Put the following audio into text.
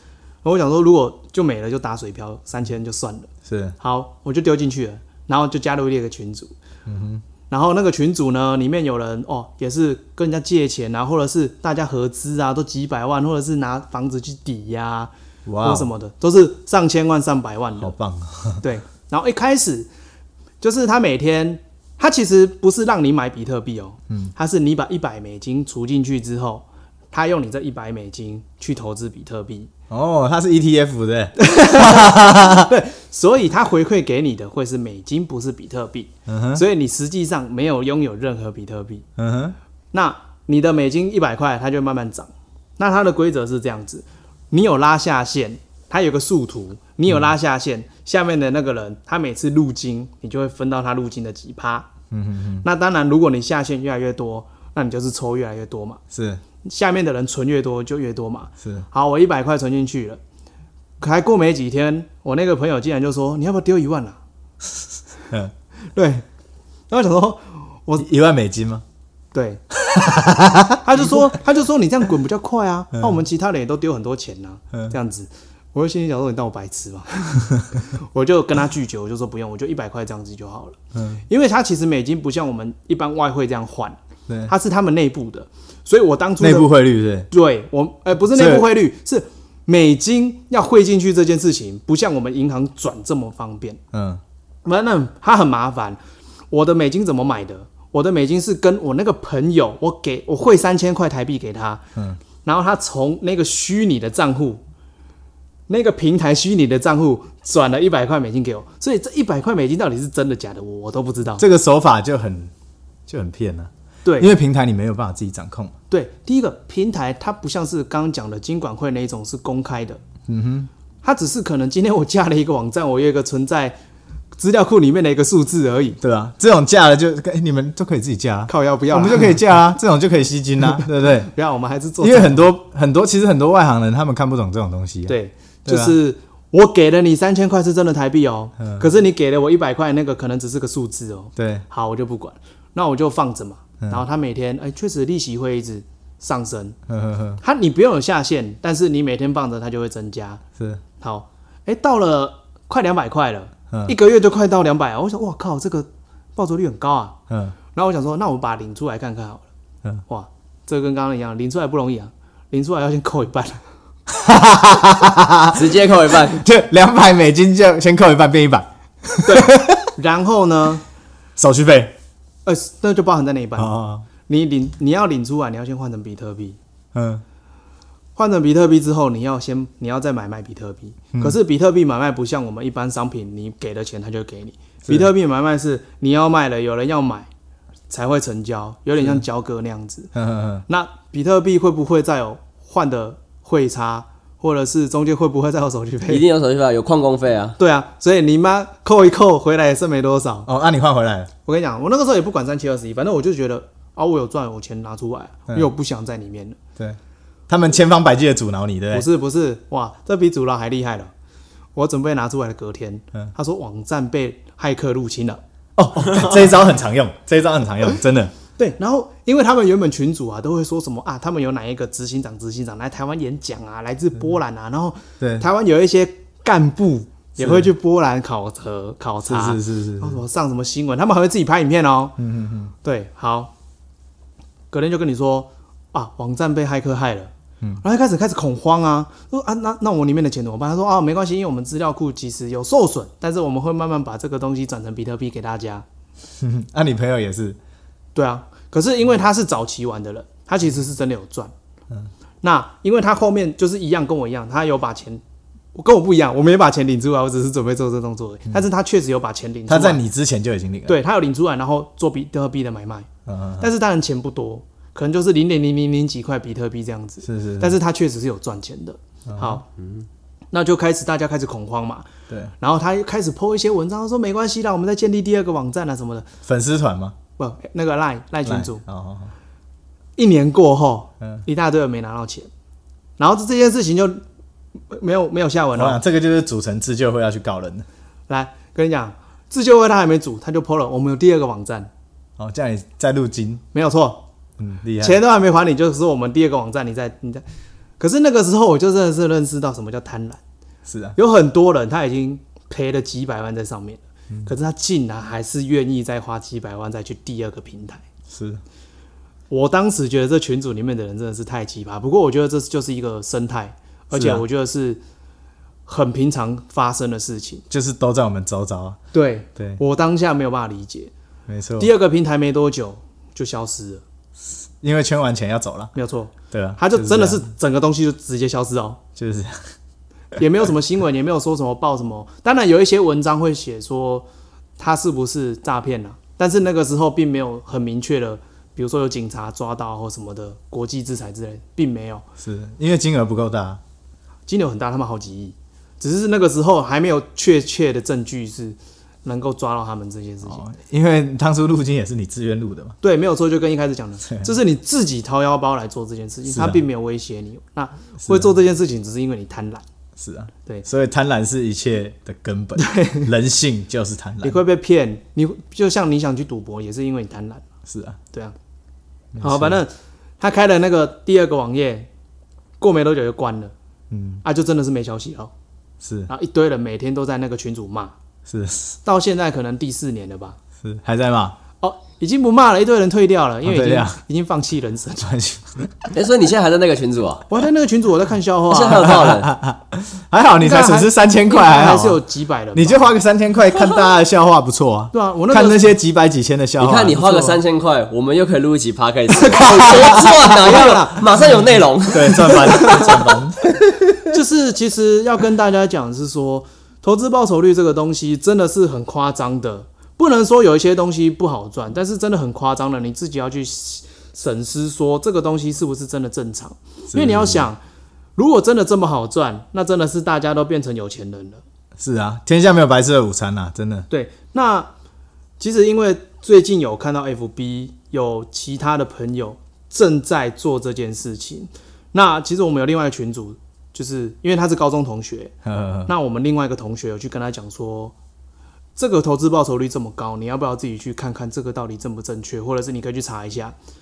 后我想说，如果就没了就打水漂，三千就算了。对是，好，我就丢进去了，然后就加入了一个群组。然后那个群组呢，里面有人哦，也是跟人家借钱啊，或者是大家合资啊，都几百万，或者是拿房子去抵押、哇或哦者，什么的，都是上千万、上百万好的。棒啊，对，然后一开始就是他每天，他其实不是让你买比特币哦，嗯，他是你把一百美金除进去之后，他用你这一百美金去投资比特币，哦，它是 ETF 的， 所以它回馈给你的会是美金，不是比特币。嗯哼，所以你实际上没有拥有任何比特币。嗯哼，那你的美金一百块，它就慢慢涨。那它的规则是这样子：你有拉下线，它有个速图，你有拉下嗯线，下面的那个人他每次入金，你就会分到他入金的几趴。嗯嗯嗯。那当然，如果你下线越来越多，那你就是抽越来越多嘛。是下面的人存越多就越多嘛。是， 好，我一百块存进去了，还过没几天，我那个朋友竟然就说：“你要不要丢一万啊？”对，然后我想说，我一万美金吗？对， 他就说，他就说你这样滚比较快啊，嗯那、我们其他人也都丢很多钱呐、这样子，我就心里想说你当我白痴吧， 我就跟他拒绝，我就说不用，我就一百块这样子就好了，嗯，因为他其实美金不像我们一般外汇这样换，对它是他们内部的，所以我当初的内部汇率是对我，呃，不是内部汇率，是美金要汇进去这件事情，不像我们银行转这么方便。不是，嗯，那那它很麻烦。我的美金怎么买的？我的美金是跟我那个朋友，我给我汇三千块台币给他，嗯，然后他从那个虚拟的账户，那个平台虚拟的账户转了一百块美金给我，所以这一百块美金到底是真的假的，我我都不知道。这个手法就很就很骗了、对，因为平台你没有办法自己掌控嘛，对，第一个平台它不像是刚刚讲的金管会那一种是公开的，嗯哼，它只是可能今天我架了一个网站，我有一个存在资料库里面的一个数字而已，对吧、这种架了就、哎你们都可以自己架、啊，靠要不要我啦？们就可以架啊， 这种就可以吸金 啊，对不对？ 不要，我们还是做因为很多很多其实很多外行人他们看不懂这种东西、啊，，对，就对啊嗯是我给了你三千块是真的台币哦，可是你给了我一百块，那个可能只是个数字哦。对好，我就不管，那我就放着嘛。嗯然后它每天哎，确实利息会一直上升，呵呵呵，它你不用有下限，但是你每天放着它就会增加。是，好，哎，到了快两百块了，嗯一个月就快到两百啊！我想，哇靠，这个报酬率很高啊！嗯，然后我想说，那我把它领出来看看好了。嗯哇，这跟刚刚一样，领出来不容易啊，领出来要先扣一半。 啊直接扣一 半。就 两百美金就先扣一半变一百，然后呢，手续费，呃，那就包含在那一半。哦，你领你要领出来，你要先换成比特币，嗯，换成比特币之后，你要先你要再买卖比特币。嗯可是比特币买卖不像我们一般商品，你给了钱他就给你。比特币买卖是你要卖了，有人要买才会成交，有点像交割那样子。呵呵呵，那比特币会不会再有换的汇差，或者是中间会不会再有手续一费？定有手续费，有旷工费啊。 对啊，所以你妈扣一扣回来也剩没多少。哦，那、你换回来了，我跟你讲，我那个时候也不管三七二十一，反正我就觉得啊，我有赚，我钱拿出来，因为我不想在里面了。对，他们千方百计的阻挠你，对不不对？是不是，哇，这比阻挠还厉害了。我准备拿出来的隔天，他说网站被骇客入侵了。哦，哦这一招很常用，这一招很常用，真的。对，然后因为他们原本群主啊都会说什么啊，他们有哪一个执行长、执行长来台湾演讲啊，来自波兰啊，然后对台湾有一些干部也会去波兰考核考察，是是是是然后什么上什么新闻，他们还会自己拍影片哦。嗯嗯嗯，对，好，隔天就跟你说啊，网站被骇客害了。嗯，然后一开始开始恐慌啊，说啊，那那我里面的钱怎么办？他说啊，没关系，因为我们资料库其实有受损，但是我们会慢慢把这个东西转成比特币给大家。那、啊你朋友也是，对啊，可是因为他是早期玩的人，他其实是真的有赚。嗯，那因为他后面就是一样跟我一样，他有把钱，我跟我不一样，我没把钱领出来，我只是准备做这动作而已。但是他确实有把钱领出嗯他来，在你之前就已经领了。对他有领出来，然后做比特币的买卖。嗯，但是当然钱不多，可能就是零点零零零几块比特币这样子。是嗯是但是他确实是有赚钱的。好，那就开始大家开始恐慌嘛，对，然后他又开始 po 一些文章，他说没关系啦，我们再建立第二个网站啊什么的。粉丝团吗？不，那个赖赖群主，来哦哦，哦一年过后，嗯一大堆人没拿到钱，然后这这件事情就没有没有下我文了。想这个就是组成自救会要去告人的。来跟你讲，自救会他还没组，他就 PO 了，我们有第二个网站，哦，叫你再入金，没有错，嗯，厉害。钱都还没还你，就是说我们第二个网站，你在你在。可是那个时候我就真的是认识到什么叫贪婪，是啊，有很多人他已经赔了几百万在上面了，可是他竟然还是愿意再花几百万再去第二个平台。是我当时觉得这群组里面的人真的是太奇葩，不过我觉得这就是一个生态，而且我觉得是很平常发生的事情。就是都在我们周遭啊。对对，我当下没有办法理解，没错，第二个平台没多久就消失了，因为圈完钱要走了，没有错，对啊，它就真的是这样整个东西就直接消失哦，就是这样也没有什么新闻， 也没有说什么报什么。当然有一些文章会写说他是不是诈骗了，但是那个时候并没有很明确的，比如说有警察抓到或什么的国际制裁之类，并没有。是因为金额不够大，啊金流很大，他们好几亿，只是那个时候还没有确切的证据是能够抓到他们这些事情。哦，因为当初入金也是你自愿入的嘛。对，没有错，就跟一开始 讲的，这是你自己掏腰包来做这件事情，是啊他并没有威胁你。哦那会做这件事情， 只是啊因为你贪婪，是啊，对所以贪婪是一切的根本，人性就是贪你婪。会被骗。你就像你想去赌博，也是因为你贪婪，是啊，对啊。好，反正他开了那个第二个网页，过没多久就关了，嗯，啊，就真的是没消息了。是然后一堆人每天都在那个群组骂，是是到现在可能第四年了吧。是，还在 吗？哦，已经不骂了，一堆人退掉了，因为已退经、掉已经放弃人生。专心哎，所以你现在还在那个群组 啊？我还在那个群组，我在看笑话、现在还有多少人？还好你才损失三千块，还好 还啊是有几百人吧。你就花个三千块看大家的笑话不错啊。对啊 我那个看那些几百几千的笑你话，看你花个不错啊三千块，我们又可以录一集 p o d c a s 多赚啊！要了，马上有内容。啊对赚翻了 赚翻了， 就是其实要跟大家讲是说，投资报酬率这个东西真的是很夸张的，不能说有一些东西不好赚，但是真的很夸张的，你自己要去审视说这个东西是不是真的正常，因为你要想，如果真的这么好赚，那真的是大家都变成有钱人了。是啊，天下没有白吃的午餐啊，真的 对，那其实因为最近有看到 FB 有其他的朋友正在做这件事情，那其实我们有另外一个群组，就是因为他是高中同学，呵呵呵那我们另外一个同学有去跟他讲说，这个投资报酬率这么高，你要不要自己去看看这个到底正不正确，或者是你可以去查一下。